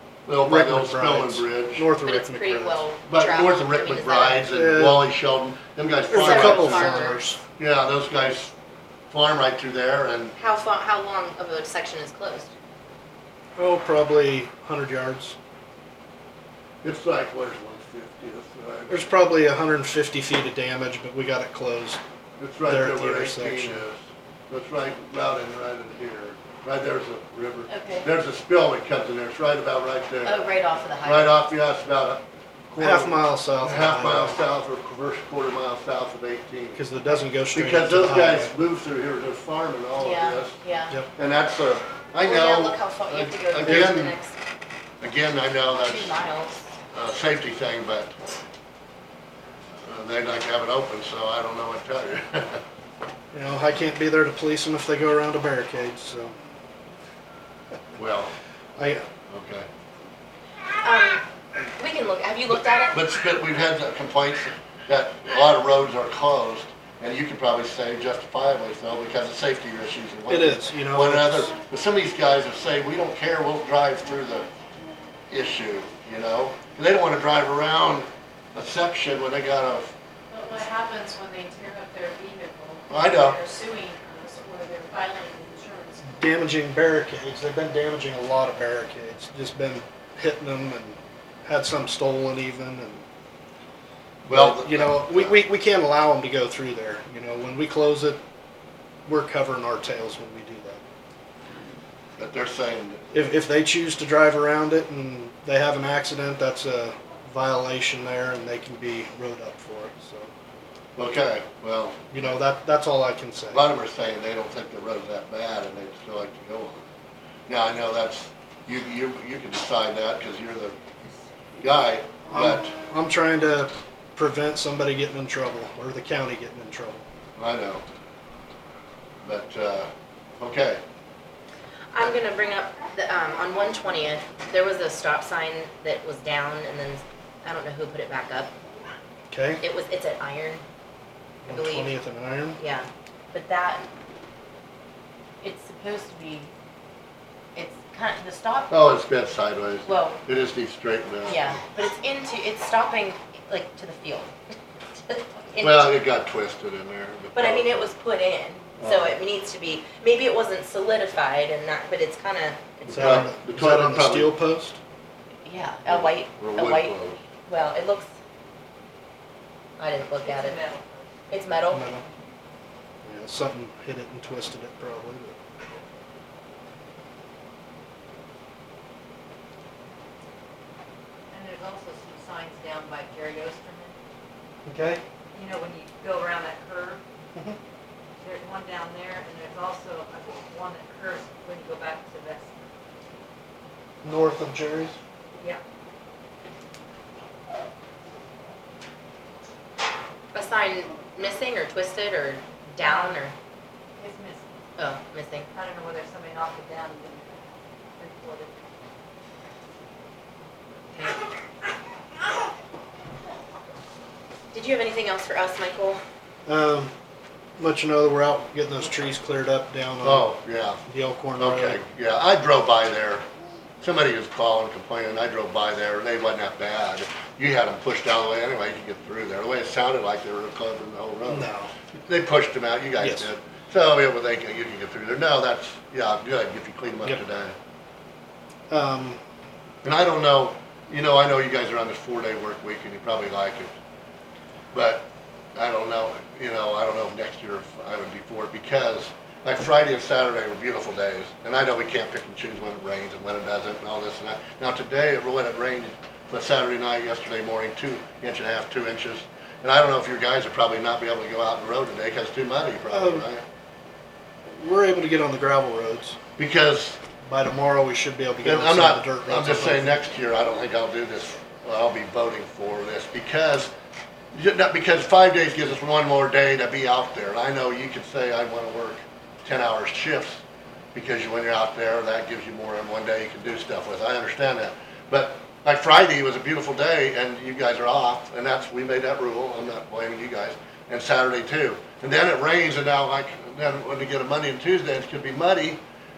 the old, by the old Spillman McBride's. Bridge. North of But Rick it's pretty McBride. well But traveled. north of Rick I mean, is McBride's and Yeah. Wally Sheldon, them guys There's farm a Farmers. couple right, farmers. yeah, those guys farm right through there and, that- How far, how long of a section is closed? Oh, probably hundred yards. It's like, where's one fiftieth? There's probably hundred and fifty feet of damage, but we got it closed. It's right there there at the where eighteen intersection. is. That's right, about in, right in here. Right there's a river. Okay. There's a spill that comes in there. It's right about right there. Oh, right off of the highway. Right off, yeah, it's about a quarter. Half mile south. Half mile south or first quarter mile south of eighteen. Because it doesn't go straight Because up to the those guys highway. move through here, they're farming all of Yeah, this. yeah. Yep. And that's a, I Well, yeah, Look know, how far you have to go to again, get to the next again, I know that's two miles. a safety thing, but uh, they'd like to have it open, so I don't know what to tell you. You know, I can't be there to police them if they go around a barricade, so Well, I, okay. Um, we can look, have you looked at it? But spit, we've had the complaints that a lot of roads are closed, and you can probably say justifiably so because of safety issues and one. It is, you know, One it's- another, but some of these guys are saying, we don't care, we'll drive through the issue, you know? And They don't wanna drive around a section when they got a, But what happens when they tear up their vehicle? I know. They're suing us or they're filing insurance. damaging barricades, they've been damaging a lot of barricades, just been hitting them and had some stolen even and. well. You know, we, we, we can't allow them to go through there, you know, when we close it, we're covering our tails when we do that. But they're saying, If, if they choose to drive around it and they have an accident, that's a violation there and they can be rode up for it, so. okay, well, You know, that, that's all I can say. a lot of them are saying they don't think the road's that bad and they'd still like to go on it. Now, I know that's, you, you, you can decide that, cause you're the guy, but. I'm, I'm trying to prevent somebody getting in trouble or the county getting in trouble. I know. But, uh, okay, I'm gonna bring up the, um, on one twentieth, there was a stop sign that was down and then, I don't know who put it back up. Okay? It was, it's at Iron, I One believe. twentieth and Iron. yeah, but that, it's supposed to be, it's kind of, the stop, oh, it's bent sideways. well, It just needs straightened out. Yeah, but it's into, it's stopping like to the field. Into- Well, it got twisted in there. But I mean, it was put in, so Oh. it needs to be, maybe it wasn't solidified and not, but it's kinda, Is it's, that on The the, is that toilet on the probably- steel post? yeah, a white, Or a wood white, clothes. well, it looks, I didn't look at it. It's a metal. It's metal, No. Yeah, something hit it and twisted it probably, but. And there's also some signs down by Gary Osterman, Okay, you know, when you go around that curve. Mhm. Mm-hmm. There's one down there, and there's also a- one that curves when you go back to that, north of Jerry's. yeah. a sign missing or twisted or down or, It's missing, oh, missing. I don't know whether somebody knocked it down and then reported. Did you have anything else for us, Michael? Um, let you know that we're out getting those trees cleared up down on Oh, yeah, the Elkhorn Road. okay, yeah, I drove by there. Somebody was calling, complaining, I drove by there, they wasn't that bad. You had them pushed out of the way anyway, you could get through there. The way it sounded like they were covering the whole road. Uh, No, They pushed them out, you guys Yes. did. So, yeah, well, they, can- you can get through there. No, that's, yeah, good, if you clean them up Yep. today. um, And I don't know, you know, I know you guys are on this four-day work week and you probably like it. But I don't know, you know, I don't know if next year if I would be for it because like Friday and Saturday were beautiful days. And I know we can't pick and choose when it rains and when it doesn't and all this and that. Now today, it- when it rained, but Saturday night, yesterday morning, two inch and a half, two inches. And I don't know if your guys would probably not be able to go out on the road today because it's too muddy probably, Um, right? we're able to get on the gravel roads. Because By tomorrow, we should be able to get And on I'm some of not, the dirt roads. I'm just up saying, there. next year, I don't think I'll do this, well, I'll be voting for this, because, ju- not because five days gives us one more day to be out there, and I know you could say, I wanna work ten hour shifts, because you- when you're out there, that gives you more in one day you can do stuff with, I understand that. But, like Friday was a beautiful day, and you guys are off, and that's, we made that rule, I'm not blaming you guys, and Saturday too. And then it rains, and now like, then when you get a Monday and Tuesday, it's gonna be muddy,